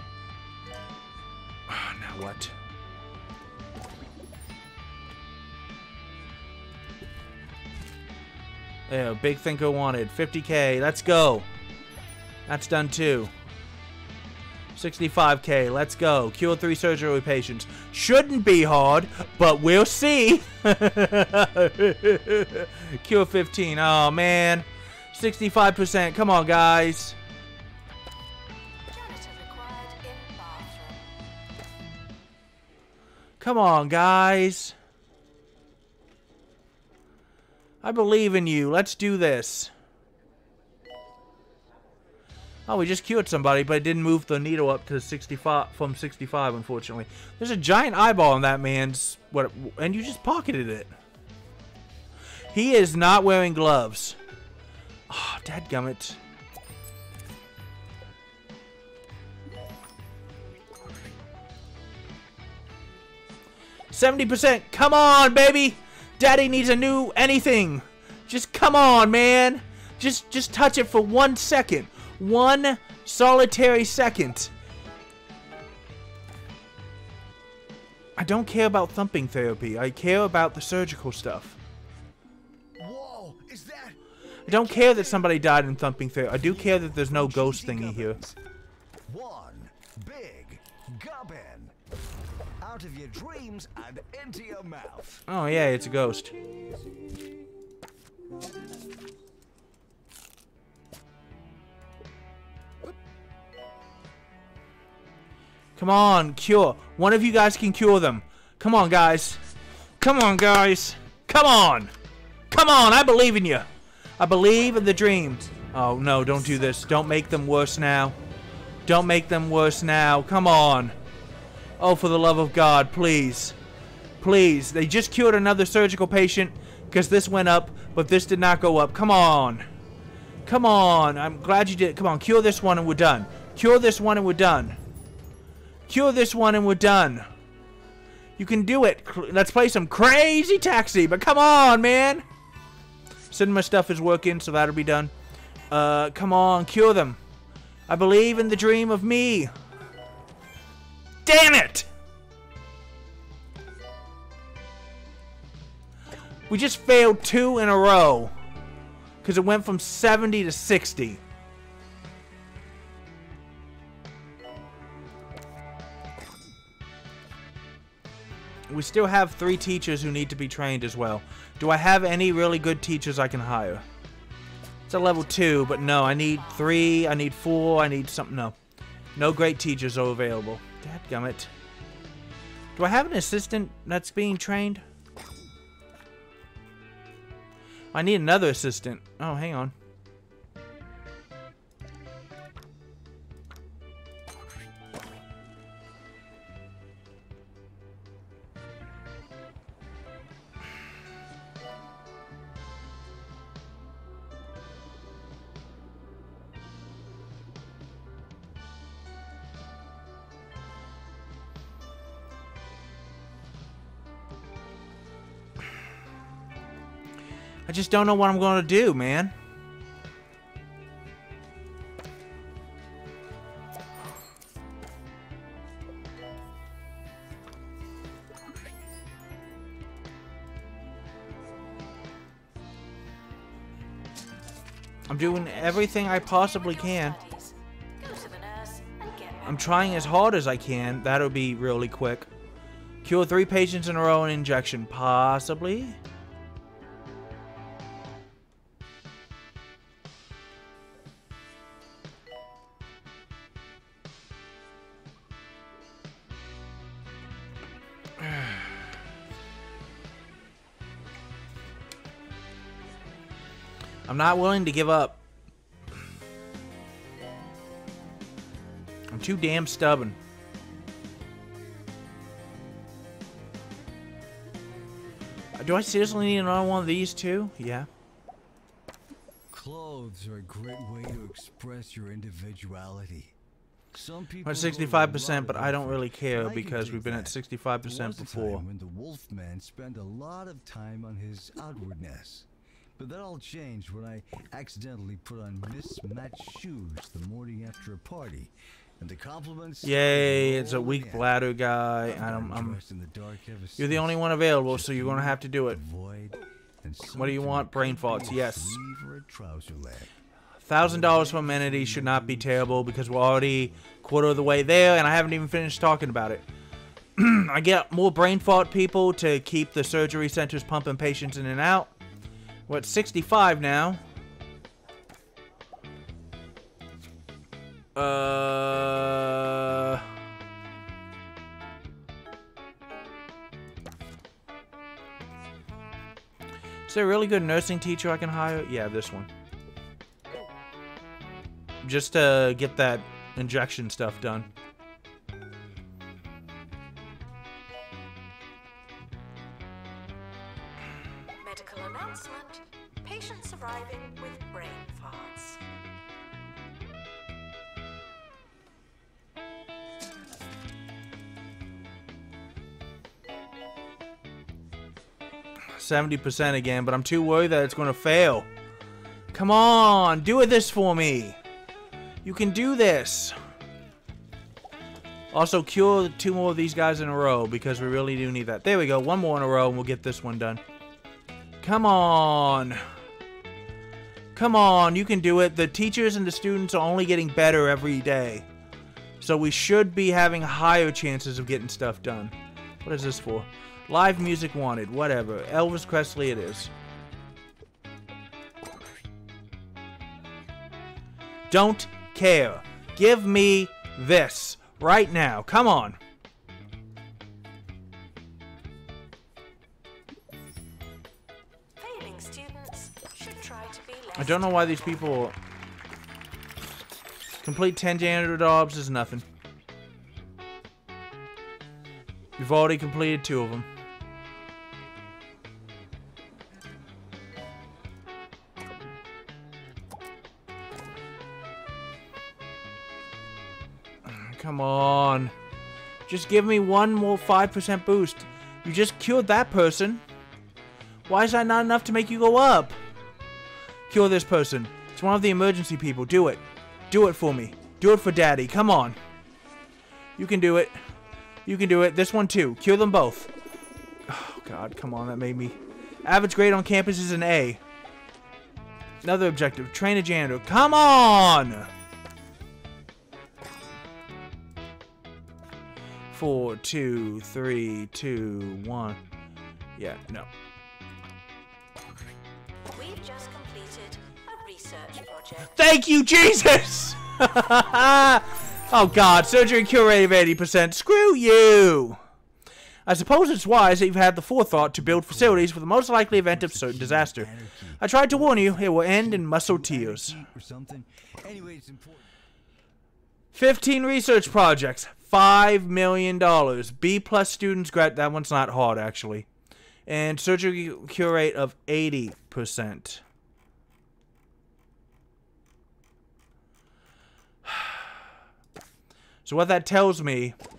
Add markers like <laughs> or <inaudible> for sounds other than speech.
Ah, now what? There, big thinker wanted. 50k. Let's go. That's done too. 65k. Let's go. Cure three surgery patients. Shouldn't be hard, but we'll see. <laughs> Cure 15. Oh, man. 65%. Come on, guys. Janitor required in bathroom. Come on, guys. I believe in you. Let's do this. Oh, we just cured somebody, but it didn't move the needle up to 65 from 65, unfortunately. There's a giant eyeball in that man's what, and you just pocketed it. He is not wearing gloves. Oh, dadgummit. Seventy percent. Come on, baby. Daddy needs a new anything. Just come on, man. Just just touch it for one second. One solitary second. I don't care about thumping therapy. I care about the surgical stuff. Whoa, is that? I don't care that somebody died in thumping therapy. I do care that there's no ghost thingy here. One Out of your dreams and into your mouth. Oh yeah, it's a ghost. Come on, cure. One of you guys can cure them. Come on, guys. Come on, guys. Come on. Come on, I believe in you. I believe in the dreams. Oh, no, don't do this. Don't make them worse now. Don't make them worse now. Come on. Oh, for the love of God, please. Please. They just cured another surgical patient because this went up, but this did not go up. Come on. Come on. I'm glad you did. Come on, cure this one and we're done. Cure this one and we're done. Cure this one and we're done. You can do it. Let's play some crazy taxi, but come on, man. Cinema stuff is working, so that'll be done. Uh, come on, cure them. I believe in the dream of me. Damn it! We just failed two in a row. Because it went from 70 to 60. We still have three teachers who need to be trained as well. Do I have any really good teachers I can hire? It's a level two, but no, I need three, I need four, I need something. No. No great teachers are available. Dadgummit. Do I have an assistant that's being trained? I need another assistant. Oh, hang on. I just don't know what I'm going to do, man. I'm doing everything I possibly can. And I'm trying as hard as I can. That'll be really quick. Cure three patients in a row in injection. Possibly. Not willing to give up. I'm too damn stubborn. Uh, do I seriously need another one of these too? Yeah. Clothes are a great way to express your individuality. Some people We're at go to a 65%, but I don't really care and I can because we've been at 65% There was a before. when the Wolfman spent a lot of time on his outwardness. But that all changed when I accidentally put on mismatched shoes the morning after a party. And the compliments Yay, it's a weak bladder guy. I'm, I'm, the dark you're the only one available, so you're gonna have to do it. What do you want? Brain farts, yes. sleeve or a trouser leg. Thousand dollars for amenities should not be terrible because we're already quarter of the way there, and I haven't even finished talking about it. <clears throat> I get more brain fart people to keep the surgery centers pumping patients in and out. We're at 65 now. Uh. Is there a really good nursing teacher I can hire? Yeah, this one. Just to get that injection stuff done. 70% again, but I'm too worried that it's going to fail. Come on, do this for me. You can do this. Also, cure two more of these guys in a row because we really do need that. There we go. One more in a row and we'll get this one done. Come on. Come on. You can do it. The teachers and the students are only getting better every day. So we should be having higher chances of getting stuff done. What is this for? Live music wanted. Whatever. Elvis Presley it is. Don't care. Give me this right now. Come on. Failing students should try to be less. I don't know why these people complete 10 janitor jobs is nothing. You've already completed two of them. Come on. Just give me one more 5% boost. You just cured that person. Why is that not enough to make you go up? Cure this person. It's one of the emergency people. Do it. Do it for me. Do it for daddy. Come on. You can do it. You can do it. This one too. Cure them both. Oh, God. Come on. That made me... Average grade on campus is an A. Another objective. Train a janitor. Come on! Four, two, three, two, one. Yeah, no. We've just completed a research project. Thank you, Jesus! <laughs> oh god, surgery cure rate of 80%. Screw you! I suppose it's wise that you've had the forethought to build facilities for the most likely event of certain disaster. I tried to warn you, it will end in muscle tears. Or something. Anyway, it's important. 15 research projects, $5 million. B plus students grad. That one's not hard, actually. And surgery cure rate of 80%. <sighs> So what that tells me